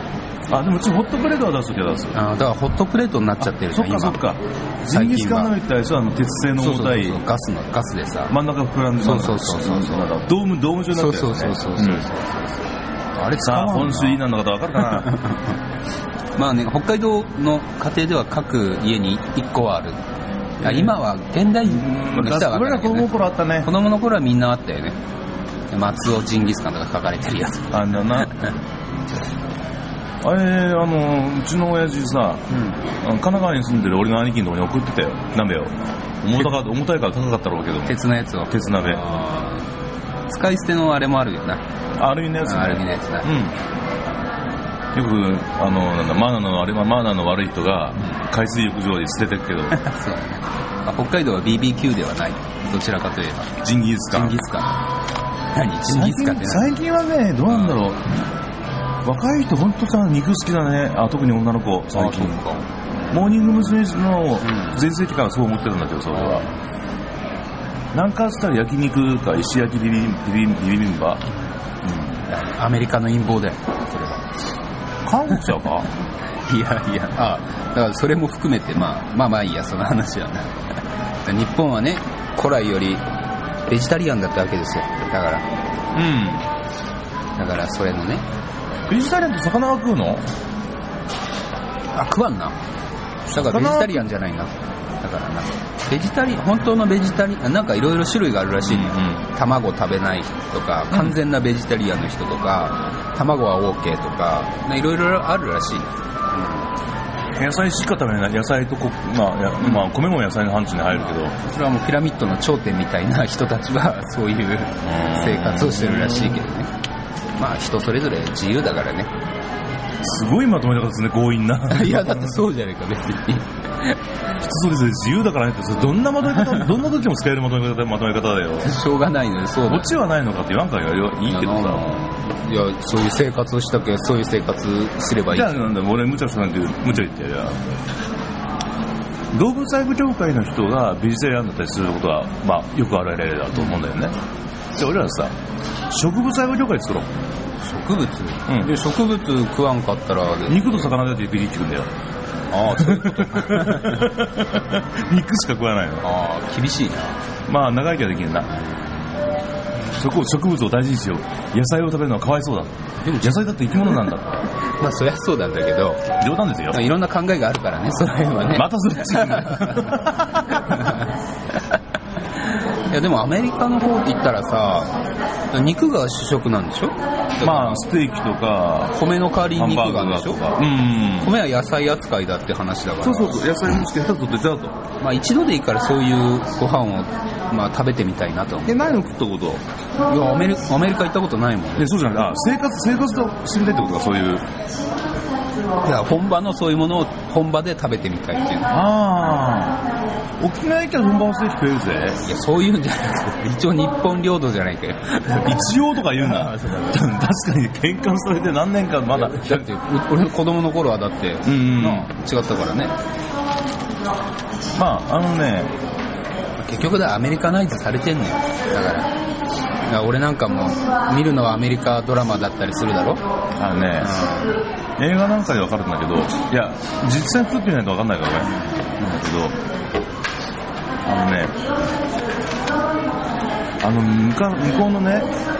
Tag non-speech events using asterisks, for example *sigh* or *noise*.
あ、でもうちホットプレートは出すけど出す。あだからホットプレートになっちゃってるじゃん、そっかそっか。ジンギスカン鍋ってあれあの鉄製の重たいガスの、ガスでさ。真ん中膨らんでそうそうそうそう。ドーム、ドーム状になってる、そうそうそうそう。あれさあ、本州いいなのかわかるかな *laughs* まあね、北海道の家庭では各家に1個はある。今は現代人の人は分かるけど、ね、子供の頃あったね。子供の頃はみんなあったよね。松尾ジンギスカンとか書かれてるやつ。あんだな。*laughs* あれ、あの、うちの親父さ、うん、神奈川に住んでる俺の兄貴のとこに送ってたよ、鍋を。重たか重たいから高かったろうけど。鉄のやつを。鉄鍋。使い捨てのあれもあるよな。アルミのやつ、ね、アルミのやつだ。うん。よく、あの、なんだ、マナーの、あれはマナーの悪い人が、海水浴場に捨ててるけど。*laughs* そうだね。北海道は BBQ ではない。どちらかといえば。ジンギスカン。ジンギスカン。何？ジンギスカンって最近はね、どうなんだろう。若い人ほんとさ、肉好きだね。あ、特に女の子、最近。モーニング娘。の全盛期からそう思ってるんだけど、それは。なんかつったら焼肉か石焼きビビビビビンバ。うん。アメリカの陰謀だよ、それは。韓国ちゃうか？*laughs* いやいや、あだからそれも含めて、まあ、まあまあいいや、その話はね。*laughs* 日本はね、古来よりベジタリアンだったわけですよ。だから。うん。だからそれのね。ベジタリアンって魚は食うの？あ、食わんな。だからベジタリアンじゃないな。だからな。ベジタリアン、本当のベジタリアン、なんかいろいろ種類があるらしい、うんうん、卵食べない人とか、完全なベジタリアンの人とか、卵は OK とか、いろいろあるらしい。野菜しか食べない。野菜とこ、まあやまあ、米も野菜の範疇に入るけど。それはもうピラミッドの頂点みたいな人たちはそういう生活をしてるらしいけどねまあ人それぞれ自由だからね。すごいまとめ方ですね強引な。*laughs* いやだってそうじゃないか別に。人それぞれ自由だからねって。それどんなまとめ方 *laughs* どんな時も使えるまとめ方まとめ方だよ。しょうがないのでそうだオチはないのかって言わんからいいけどさ。いやそういう生活をしたけそういう生活すればいいじゃあなんだ俺無茶したなんて無茶言ってや動物愛護協会の人がベジタリアンだったりすることは、まあ、よくある例だと思うんだよねで俺らさ植物愛護協会作ろう。植物、うん、で植物食わんかったら肉と魚だってビリってくんだよ。ああそういうこと *laughs* 肉しか食わないの。ああ厳しいな。まあ長生きはできるな。そこ植物を大事にしよう。野菜を食べるのはかわいそうだ。でも野菜だって生き物なんだ。*laughs* まあそりゃそうなんだけど。冗談ですよ。いろんな考えがあるからねその辺はね。またそっちいやでもアメリカの方って言ったらさ肉が主食なんでしょ？まあステーキとか米の代わりに肉がでしょ？うん。米は野菜扱いだって話だから。そうそうそう野菜もして下手とデザートまあ一度でいいからそういうご飯をまあ食べてみたいなとえ何の食ったこと？いやアメリアメリカ行ったことないもん。ねそうじゃない。あ生活生活としてみたいってことかそういう本場のそういうものを本場で食べてみたいっていう。ああ沖縄行ったら本場のステーキ食えるぜ。いやそういうんじゃないですよ一応日本領土じゃないかよ。一応とか言うな。*laughs* 確かに転換されて何年間まだ。だって俺の子供の頃はだって、うんうん。違ったからね。まああのね。結局だアメリカナイズされてんのよ。だから俺なんかも見るのはアメリカドラマだったりするだろ？あのね映画なんかで分かるんだけどいや実際に作ってみないと分かんないからね。なんだけどあのねあの向か向こうのね